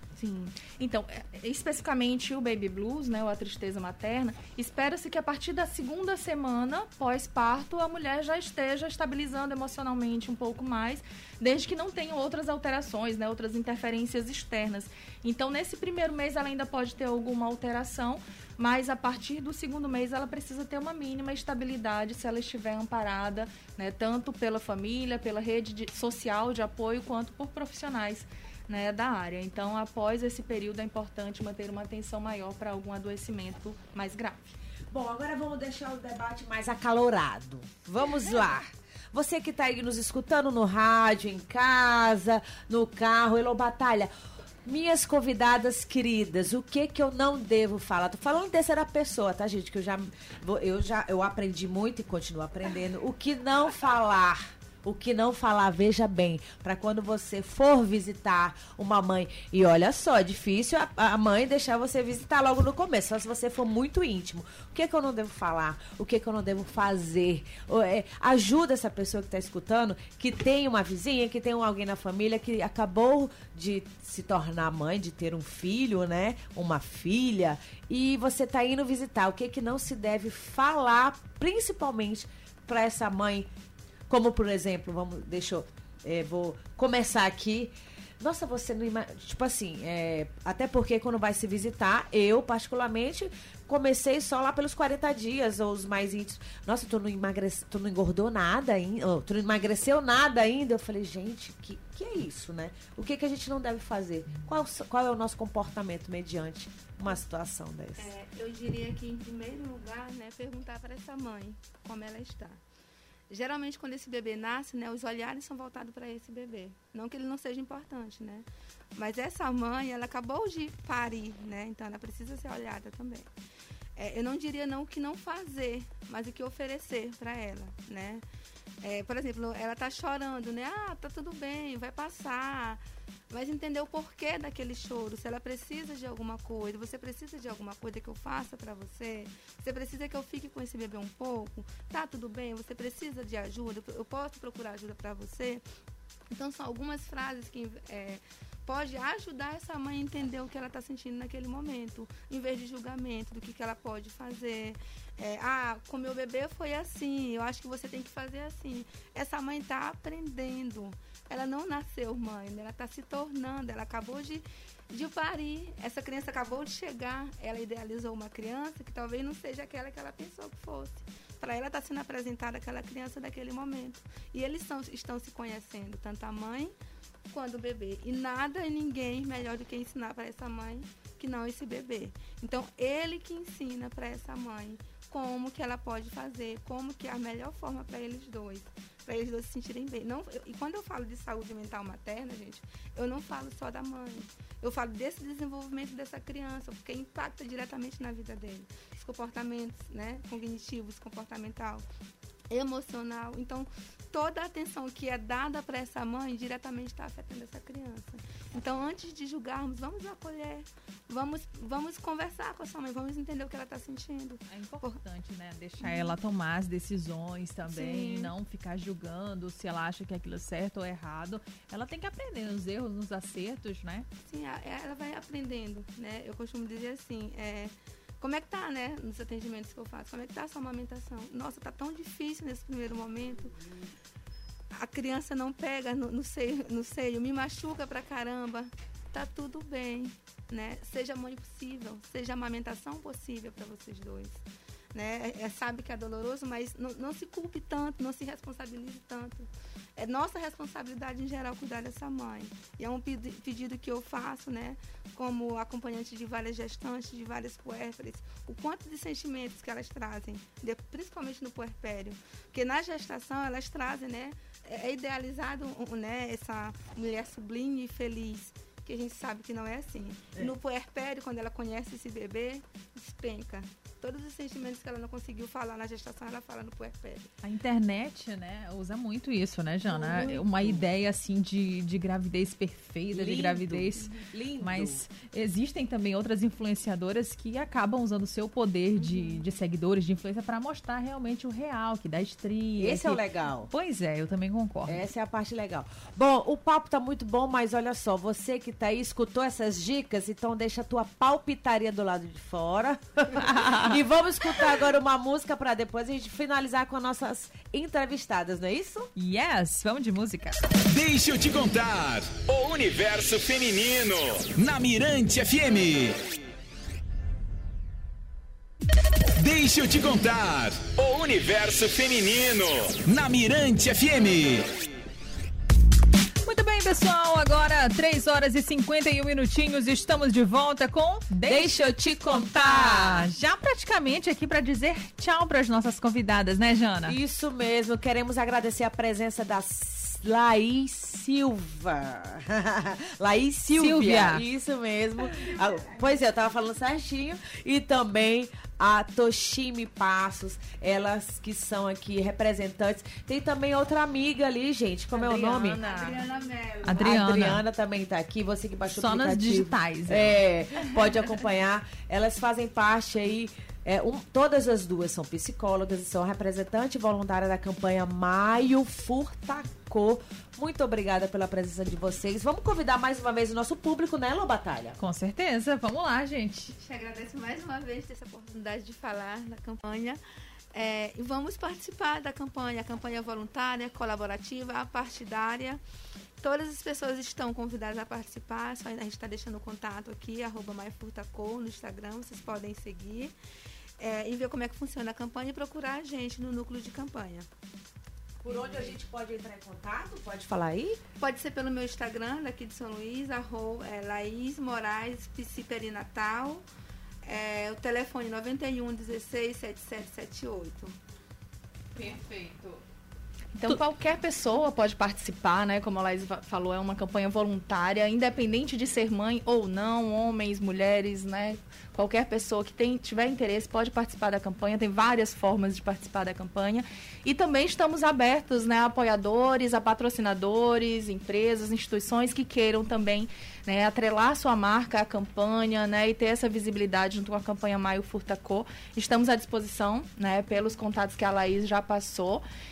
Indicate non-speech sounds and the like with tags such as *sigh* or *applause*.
Sim. Então, é, especificamente o baby blues, né, ou a tristeza materna, espera-se que a partir da segunda semana pós-parto a mulher já esteja estabilizando emocionalmente um pouco mais, desde que não tenha outras alterações, né, outras interferências externas. Então, nesse primeiro mês ela ainda pode ter alguma alteração, mas a partir do segundo mês ela precisa ter uma mínima estabilidade se ela estiver amparada, né, tanto pela família, pela rede de, social de apoio, quanto por profissionais né, da área. Então, após esse período, é importante manter uma atenção maior para algum adoecimento mais grave. Bom, agora vamos deixar o debate mais acalorado. Vamos lá. Você que está aí nos escutando no rádio, em casa, no carro, Elô Batalha. Minhas convidadas queridas, o que que eu não devo falar? Tô falando terceira pessoa, tá, gente? Que eu já, eu já eu aprendi muito e continuo aprendendo. O que não falar o que não falar, veja bem, para quando você for visitar uma mãe. E olha só, é difícil a, a, mãe deixar você visitar logo no começo, só se você for muito íntimo. O que, que eu não devo falar? O que, que eu não devo fazer? É, ajuda essa pessoa que está escutando, que tem uma vizinha, que tem alguém na família que acabou de se tornar mãe, de ter um filho, né? Uma filha. E você está indo visitar. O que, que não se deve falar, principalmente para essa mãe como, por exemplo, vamos, deixa eu. É, vou começar aqui. Nossa, você não imagina. Tipo assim, é, até porque quando vai se visitar, eu, particularmente, comecei só lá pelos 40 dias, ou os mais íntimos. Nossa, tu não, emagrece, tu não engordou nada ainda, oh, tu não emagreceu nada ainda. Eu falei, gente, que, que é isso, né? O que, que a gente não deve fazer? Qual, qual é o nosso comportamento mediante uma situação dessa? É, eu diria que, em primeiro lugar, né, perguntar para essa mãe como ela está. Geralmente, quando esse bebê nasce, né, os olhares são voltados para esse bebê. Não que ele não seja importante, né? Mas essa mãe, ela acabou de parir, né? Então, ela precisa ser olhada também. É, eu não diria não o que não fazer, mas o que oferecer para ela, né? É, por exemplo, ela tá chorando, né? Ah, tá tudo bem, vai passar mas entender o porquê daquele choro, se ela precisa de alguma coisa, você precisa de alguma coisa que eu faça para você, você precisa que eu fique com esse bebê um pouco, tá tudo bem, você precisa de ajuda, eu posso procurar ajuda para você. Então são algumas frases que é, pode ajudar essa mãe a entender o que ela está sentindo naquele momento, em vez de julgamento do que, que ela pode fazer. É, ah, com meu bebê foi assim, eu acho que você tem que fazer assim. Essa mãe está aprendendo ela não nasceu mãe, né? ela está se tornando, ela acabou de, de parir, essa criança acabou de chegar, ela idealizou uma criança que talvez não seja aquela que ela pensou que fosse. Para ela está sendo apresentada aquela criança daquele momento. E eles são, estão se conhecendo, tanto a mãe quanto o bebê. E nada e ninguém melhor do que ensinar para essa mãe que não esse bebê. Então, ele que ensina para essa mãe como que ela pode fazer, como que é a melhor forma para eles dois para eles dois se sentirem bem. Não, eu, e quando eu falo de saúde mental materna, gente, eu não falo só da mãe. Eu falo desse desenvolvimento dessa criança, porque impacta diretamente na vida dele. Os comportamentos, né, cognitivos, comportamental, emocional. Então, toda a atenção que é dada para essa mãe diretamente está afetando essa criança. Então, antes de julgarmos, vamos acolher, vamos, vamos conversar com a sua mãe, vamos entender o que ela está sentindo. É importante, Por... né? Deixar ela tomar as decisões também, Sim. não ficar julgando se ela acha que aquilo é certo ou errado. Ela tem que aprender nos erros, nos acertos, né? Sim, ela vai aprendendo, né? Eu costumo dizer assim, é, como é que tá, né, nos atendimentos que eu faço? Como é que tá a sua amamentação? Nossa, tá tão difícil nesse primeiro momento a criança não pega no, no, seio, no seio, me machuca pra caramba, tá tudo bem, né? Seja mãe possível, seja amamentação possível para vocês dois. Né? É, é, sabe que é doloroso, mas não, não, se culpe tanto, não se responsabilize tanto. É nossa responsabilidade em geral cuidar dessa mãe. E é um pedi- pedido que eu faço, né, como acompanhante de várias gestantes, de várias puérperas, o quanto de sentimentos que elas trazem, principalmente no puerpério. Porque na gestação elas trazem, né, é é idealizado né, essa mulher sublime e feliz, que a gente sabe que não é assim. E no puerpério, quando ela conhece esse bebê, despenca. Todos os sentimentos que ela não conseguiu falar na gestação, ela fala no puerpério. A internet, né, usa muito isso, né, Jana? Uma ideia, assim, de, de gravidez perfeita, de Lindo. gravidez. Lindo. Mas existem também outras influenciadoras que acabam usando o seu poder de, de seguidores, de influência, para mostrar realmente o real, que dá estria. Esse é o que- legal. Pois é, eu também concordo. Essa é a parte legal. Bom, o papo tá muito bom, mas olha só, você que tá aí, escutou essas dicas, então deixa a tua palpitaria do lado de fora. *laughs* e vamos escutar agora uma música pra depois a gente finalizar com as nossas entrevistadas, não é isso? Yes, vamos de música. Deixa eu te contar. O universo feminino. Na Mirante FM. Deixa eu te contar. O universo feminino. Na Mirante FM. Pessoal. Agora, 3 horas e 51 minutinhos. Estamos de volta com Deixa eu te contar. Já praticamente aqui para dizer tchau para as nossas convidadas, né, Jana? Isso mesmo, queremos agradecer a presença da S- Laís Silva. *laughs* Laís Silvia. Silvia. Isso mesmo. Ah, Pois é, eu tava falando certinho. E também a Toshimi Passos, elas que são aqui representantes. Tem também outra amiga ali, gente. Como é o nome? Adriana Mello. Adriana. A Adriana também tá aqui, você que baixou Só o nas aplicativo. digitais, É, pode acompanhar. Elas fazem parte aí. É, um- todas as duas são psicólogas e são representante voluntária da campanha Maio Furtacô. Muito obrigada pela presença de vocês. Vamos convidar mais uma vez o nosso público, né, Lô Batalha? Com certeza. Vamos lá, gente. Te agradeço mais uma vez ter essa oportunidade de falar na campanha. É, e vamos participar da campanha, a campanha voluntária, colaborativa, partidária. Todas as pessoas estão convidadas a participar, só a gente está deixando o contato aqui, arroba no Instagram, vocês podem seguir. é, e ver como é que funciona a campanha e procurar a gente no núcleo de campanha. Por onde a gente pode entrar em contato? Pode falar aí? Pode ser pelo meu Instagram, daqui de São Luís, arroba, é, Laís Moraes, Psiperinatal. É, o telefone 91 16 7778. Perfeito. Então, qualquer pessoa pode participar, né? Como a Laís fa- falou, é uma campanha voluntária, independente de ser mãe ou não, homens, mulheres, né? Qualquer pessoa que tem, tiver interesse pode participar da campanha. Tem várias formas de participar da campanha. E também estamos abertos né, a apoiadores, a patrocinadores, empresas, instituições que queiram também né, atrelar sua marca à campanha né, e ter essa visibilidade junto com a campanha Maio Furtacô. Estamos à disposição né, pelos contatos que a Laís já passou.